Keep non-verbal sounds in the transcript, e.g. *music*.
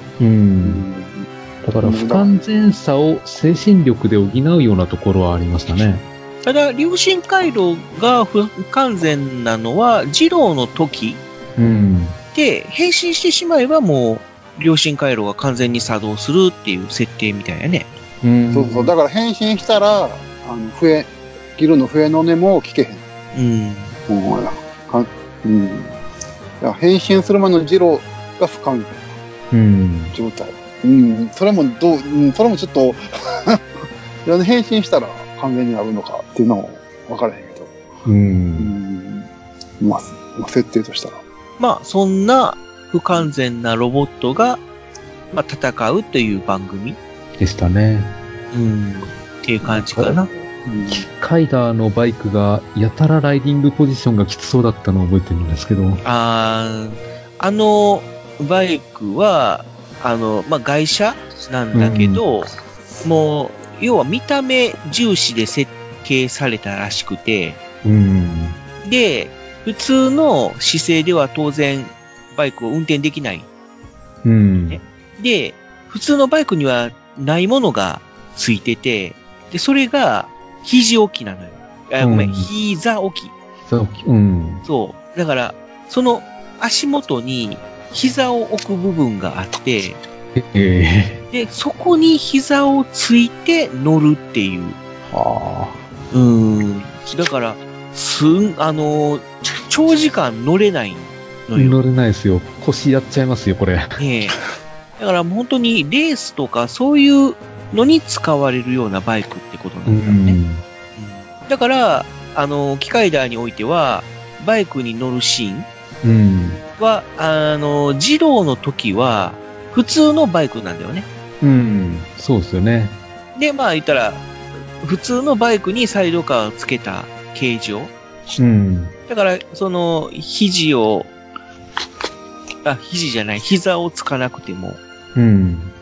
うん。だから不完全さを精神力で補うようなところはありましたね。ただ、良心回路が不完全なのは、二郎の時うん。で、変身してしまえばもう、良心回路が完全に作動するっていう設定みたいなね。うんそうそうだから変身したらあの笛ギルの笛の音も聞けへんうん。もうかうん、だから変身する前のジローが不完うん。全状態。うん、それもどう、うん、それもちょっと *laughs* いや、変身したら完全になるのかっていうのも分からへんけど、う。うんん、まあ、まあ設定としたら。まあ、そんな不完全なロボットが、まあ、戦うという番組。でしたね。うん。っていう感じかな。うん、カイダーのバイクがやたらライディングポジションがきつそうだったのを覚えてるんですけど。あーあの、バイクは、あの、まあ、外車なんだけど、もう、要は見た目重視で設計されたらしくて、うん。で、普通の姿勢では当然、バイクを運転できない。うん。で、普通のバイクにはないものがついてて、で、それが、肘置きなのよ。あ、ごめん、うん膝置き。そううん。そう。だから、その足元に膝を置く部分があって、ええで、そこに膝をついて乗るっていう。はうーん。だから、すん、あのー、ちょ長時間乗れないのよ乗れないですよ。腰やっちゃいますよ、これ。ね。だからもう本当にレースとかそういうのに使われるようなバイクってことなんだよね。うん。だから、あのー、機械ダーにおいては、バイクに乗るシーンうん。は、あの、二郎の時は、普通のバイクなんだよね。うん。そうですよね。で、まあ言ったら、普通のバイクにサイドカーをつけた形状。うん。だから、その、肘を、あ、肘じゃない、膝をつかなくてもうん。